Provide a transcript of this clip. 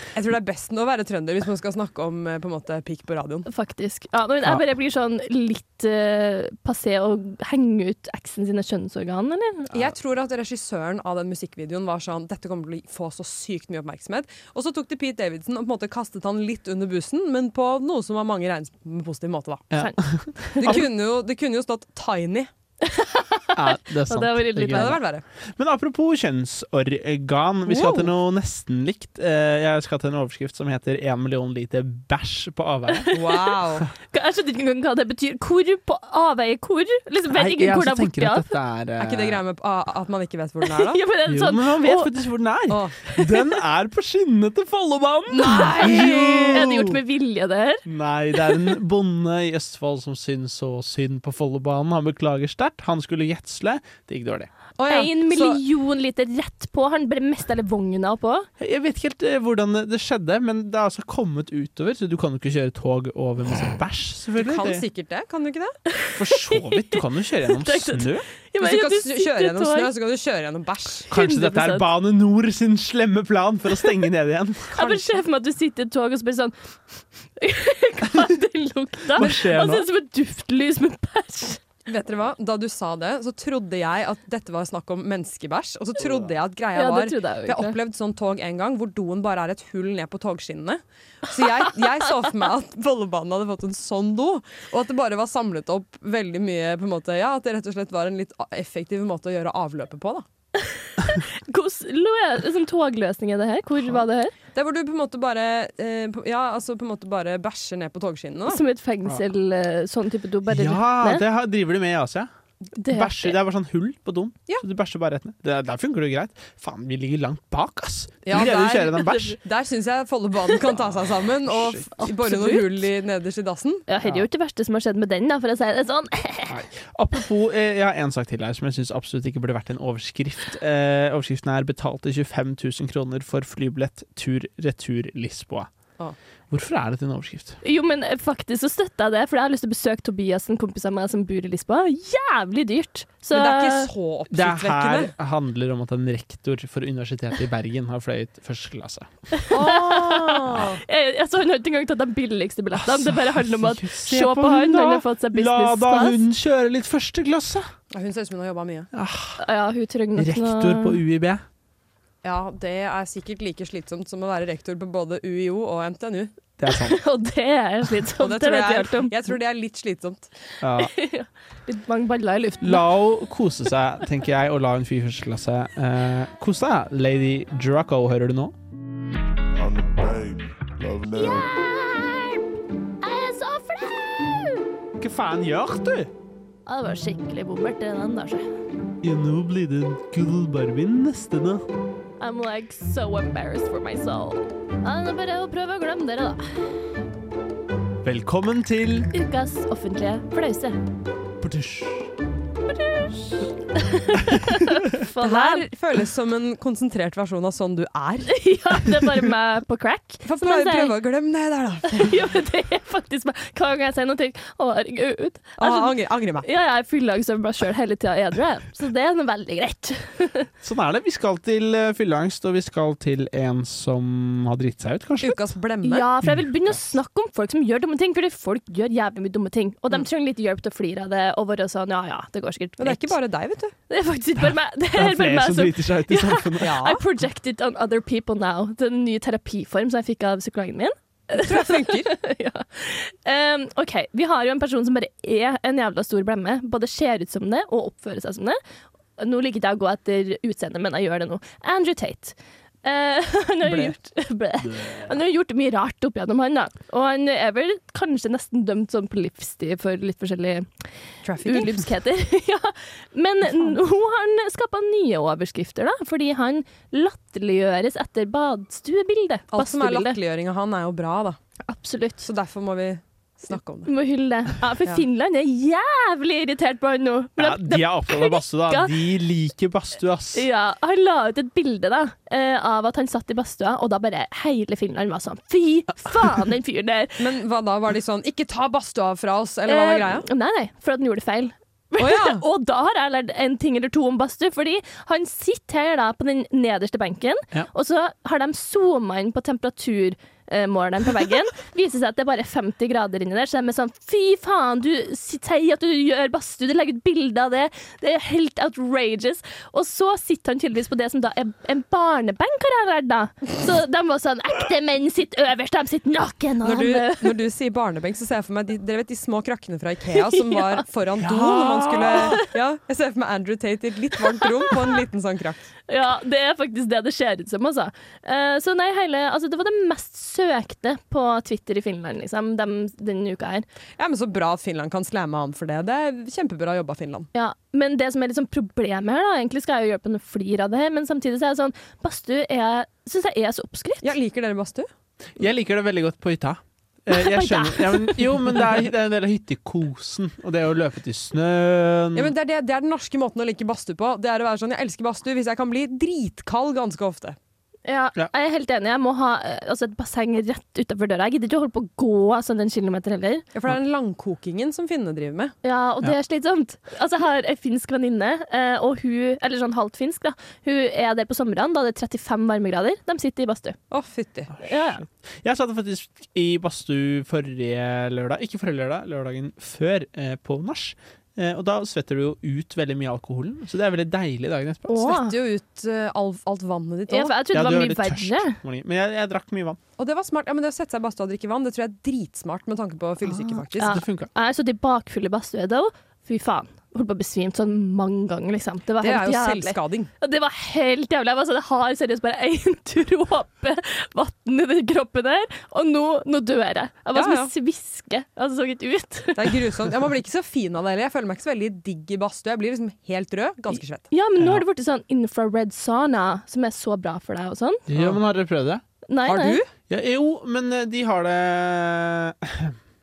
Jeg tror det er best å være trønder hvis man skal snakke om eh, på en måte pikk på radioen. Faktisk. Ja, men jeg bare blir sånn litt eh, passé å henge ut eksen sine kjønnsorgan, eller? Jeg tror at regissøren av den musikkvideoen var sånn Dette kommer til å få så sykt mye oppmerksomhet. Og så tok de Pete Davidson og på en måte kastet han litt under bussen, men på noe som av mange regnes på en positiv måte, da. Sånn. Ja. Det kunne jo, det kunne jo stått Tiny. Ja, det er sant. var veldig Det er Det hadde greit. vært verre. Men apropos kjønnsorgan, vi skal Wow. til noe nesten likt. Eh, Jeg skal til en overskrift som heter 1 million liter bæsj på avveie. Wow. Jeg skjønner ikke engang hva det betyr. Hvor på avveie hvor? Liksom, vet Nei, ikke hvor det er altså borti tenker at av. dette er eh, Er ikke det greia med ah, at man ikke vet hvor den er, da? Eh. Ja, men det er Jo, sånn, men man vet og- faktisk hvor den er. Åh. Den er på skinnene til Follobanen! Nei! Er det gjort med vilje, det her? Nei, det er en bonde i Østfold som syns så synd på Follobanen. Han beklager sterkt. Han skulle gjetsle. Det gikk dårlig. Å ja, En så- million liter rett på. Han ble mest hele vogna på. Jeg vet ikke helt eh, hvordan det skjedde, men det er altså kommet utover, så du kan jo ikke kjøre tog over masse bæsj, Du selvfølgelig. kan Det- sikkert det, kan du ikke det? For så vidt. Du kan jo kjøre gjennom Tenkte- snø. Hvis du kan s- kjøre gjennom snø, så kan du kjøre gjennom bæsj. Kanskje dette er 100%. Bane Nor sin slemme plan for å stenge ned igjen. Jeg bare ser for meg at du sitter i et tog og spør sånn Hva er det lukta? Hva skjer Han nå? ser ut som et duftlys med bæsj. Vet dere hva? Da du sa det, så trodde jeg at dette var snakk om menneskebæsj. Og så trodde jeg at greia Ja, var det trodde jeg For jo jeg har egentlig. opplevd sånn tog en gang hvor doen bare er et hull ned på togskinnene. Så jeg, jeg så for meg at Vollebanen hadde fått en sånn do, og at det bare var samlet opp veldig mye på en måte, ja, At det rett og slett var en litt a- effektiv måte å gjøre avløpet på. da. Hvordan lo- sånn togløsning er det her? Hvor var det her? Det er hvor du på en måte bare eh, på, Ja, altså på en måte bare bæsjer ned på togskinnene. da. Som i et fengsel, eh, sånn type do. Bare Ja, rett ned. det har- driver de med i Asia. Det er Bæsjer, det er bare sånn hull på doen. Ja. Så du bæsjer bare rett ned. Det, der funker det jo greit. Faen, vi ligger langt bak, ass. Ja, vi greier å der- kjøre den bæsj. Der syns jeg Follobanen kan ta seg sammen og f- bore noen Absolutt. hull i, nederst i dassen. Ja, her er jo ikke det verste som har skjedd med den, da, for å si det sånn. Apropos, eh, jeg har en sak til her som jeg syns absolutt ikke burde vært en overskrift. Eh, overskriften er 'Betalte 25 000 kroner for flybillett tur-retur Lisboa'. Å. Hvorfor er dette en overskrift? Jo, men eh, faktisk så støtter jeg det, for jeg har lyst til å besøke Tobias, en kompis av meg som bor i Lisboa. Jævlig dyrt! Så Men det er ikke så Det her oppsiktsvekkende. handler om at en rektor for Universitetet i Bergen har fløyet første klasse. Åh. eh, altså, han har ikke engang tatt de billigste billettene. det bare handler om at Altså, herregud, se på han, han har fått seg La business da class. hun kjøre litt første klasse! Ja, Hun ser ut som hun har jobba mye. Ja, hun trenger nok noe- Rektor på UiB. Ja, Det er sikkert like slitsomt som å være rektor på både UiO og NTNU. Det er sant. Og det er Og slitsomt, det det, vet tror jeg jeg, alt om. jeg tror det er litt slitsomt. Ja. Litt mange baller i luften. La henne kose seg, tenker jeg, og la en fyr i første klasse eh, kose seg. Lady Draco, hører du nå? I'm the baby, love now. Jeg er så flau! Hva faen gjør du? Ja, det var skikkelig bommert, det den der. så. Ja, nå blir det Gullbarbien neste natt. I'm like so embarrassed for my soul. Ja, det er bare å prøve å glemme dere, da. Velkommen til Ukas offentlige flause. Portusj. Det Faen, her føles som en konsentrert versjon av sånn du er. Ja, det er bare meg på crack. Få Som jeg prøve, sier. prøve å glemme det der, da. Ja, men det er faktisk meg. Hver gang jeg sier noe, tenker jeg å herregud. Å, angre, angre meg. Ja, jeg er fylleangst over meg sjøl hele tida, edru. jeg. Så det er noe veldig greit. Sånn er det. Vi skal til eh, fylleangst, og vi skal til en som har driti seg ut, kanskje. Ukas blemme. Ja, for jeg vil begynne å snakke om folk som gjør dumme ting, fordi folk gjør jævlig mye dumme ting. Og de trenger litt hjelp til å flire av det og være sånn ja ja, det går sikkert Mm. Men det er ikke greit. bare deg, vet du. Det er faktisk ikke bare meg. Det Det er er bare flere meg som som driter seg ut i samfunnet. Ja, I project it on other people now. Det er en ny terapiform som jeg fikk av psykologen min. det tror jeg funker. ja. Ehm, OK. Vi har jo en person som bare er en jævla stor blemme. Både ser ut som det og oppfører seg som det. Nå liker ikke jeg å gå etter utseendet, men jeg gjør det nå. Andrew Tate. Eh, han, har Bleh. gjort, Bleh. han har gjort mye rart opp gjennom han, da. Og han er vel kanskje nesten dømt sånn på livstid for litt forskjellige Trafficking. ulymskheter. ja. Men nå har han skapa nye overskrifter, da. Fordi han latterliggjøres etter badstuebildet. Alt som er Badstuebildet. latterliggjøring av han, er jo bra, da. Absolutt. Så derfor må vi snakke om det. Vi må hylle det. Ja, for Ja. Finland er jævlig irritert på han nå. Ja, Men de er opptatt av badstue, da. prikka. De liker badstue, ass. da- ja, han la ut et bilde da, eh, av at han satt i badstua, og da bare hele Finland var sånn Fy faen, den fyren der! Men hva da? Var de sånn 'ikke ta badstua fra oss', eller hva var greia? Eh, Nei, nei, for at han gjorde feil. Å ja. og da har jeg lært en ting eller to om badstue, fordi han sitter her da på den nederste benken, Ja. og så har de zooma inn på temperaturmåleren på veggen. Viser seg at det er bare 50 grader inni der, så de er sånn fy faen, du sier at du gjør badstue, du legger ut bilde av det, det er helt outrageous. Og så sitter han tydeligvis på det som da er en barnebenk, har jeg lært da. Så de var sånn ekte menn sitter øverst, de sitter naken. og Når du, han, eh, når du sier barnebenk, så ser jeg for meg de, dere vet de små krakkene fra Ikea som var foran do når man skulle ja, Jeg ser for meg Andrew Tate i et litt varmt rom på en liten sånn krakk. Ja, det er faktisk det det ser ut som, altså. Eh, så nei, hele, altså, det var det mest søkte på Twitter i Finland, liksom, dem, denne uka her. Ja, men Så bra at Finland kan slamme han for det. Det er Kjempebra jobba, Finland. Ja, men det som er liksom problemet her, da, egentlig skal jeg jo hjelpe henne å flire av det her, men samtidig så er det sånn, badstue er- synes jeg er så oppskrytt. Ja, Liker dere badstue? Jeg liker det veldig godt på hytta. Eh, Jeg Nei, det er- skjønner. Ja, men, jo, men det er, det er en del av hyttekosen, og det å løpe til snøen Ja, men det, er det, det er den norske måten å like badstue på. Det er å være sånn, Jeg elsker badstue hvis jeg kan bli dritkald ganske ofte. Ja, jeg er helt enig. Jeg må ha eh, altså, et basseng rett utenfor døra. Jeg gidder ikke å holde på å gå sånn en kilometer heller. Ja, For det er den langkokingen som finnene driver med. Ja, og det Ja. er slitsomt. Altså, jeg har ei finsk venninne, eh, og hun, eller sånn halvt finsk, da. Hun er der på somrene, da det er 35 varmegrader. De sitter i badstue. Å, fytti. Ja, ja. Jeg satt faktisk i badstue forrige lørdag, ikke forrige lørdag, lørdagen før, eh, på nach. Eh, og da svetter du jo ut veldig mye av alkoholen, så det er veldig deilig dagen etterpå. Svetter jo ut eh, alt, alt vannet ditt Ja, også. for jeg trodde det du var er mye veldig verre. tørst om morgenen. Men jeg, jeg drakk mye vann. Og det var smart. Ja, men det å sette seg i badstua og drikke vann, det tror jeg er dritsmart med tanke på fyllesyke, faktisk. Ah, Ja. Jeg har sittet bakfull i badstue da, og fy faen. Holdt på å besvime sånn mange ganger, liksom. Det, var Det helt er jo jævlig. selvskading. Ja, Det var helt jævlig. Jeg, var sånn, jeg har seriøst bare én dråpe vann i den kroppen her, og nå, nå dør jeg. Jeg var Ja, som ja. en sviske. Altså, så ikke ut. Det er grusomt. Ja, man blir ikke så fin av det heller. Jeg føler meg ikke så veldig digg i badstue. Jeg blir liksom helt rød. Ganske svett. Ja, men nå har det blitt sånn infrared sauna, som er så bra for deg og sånn. Ja, men har dere prøvd det? Nei, Har nei. du? Ja, jo, men eh, de har det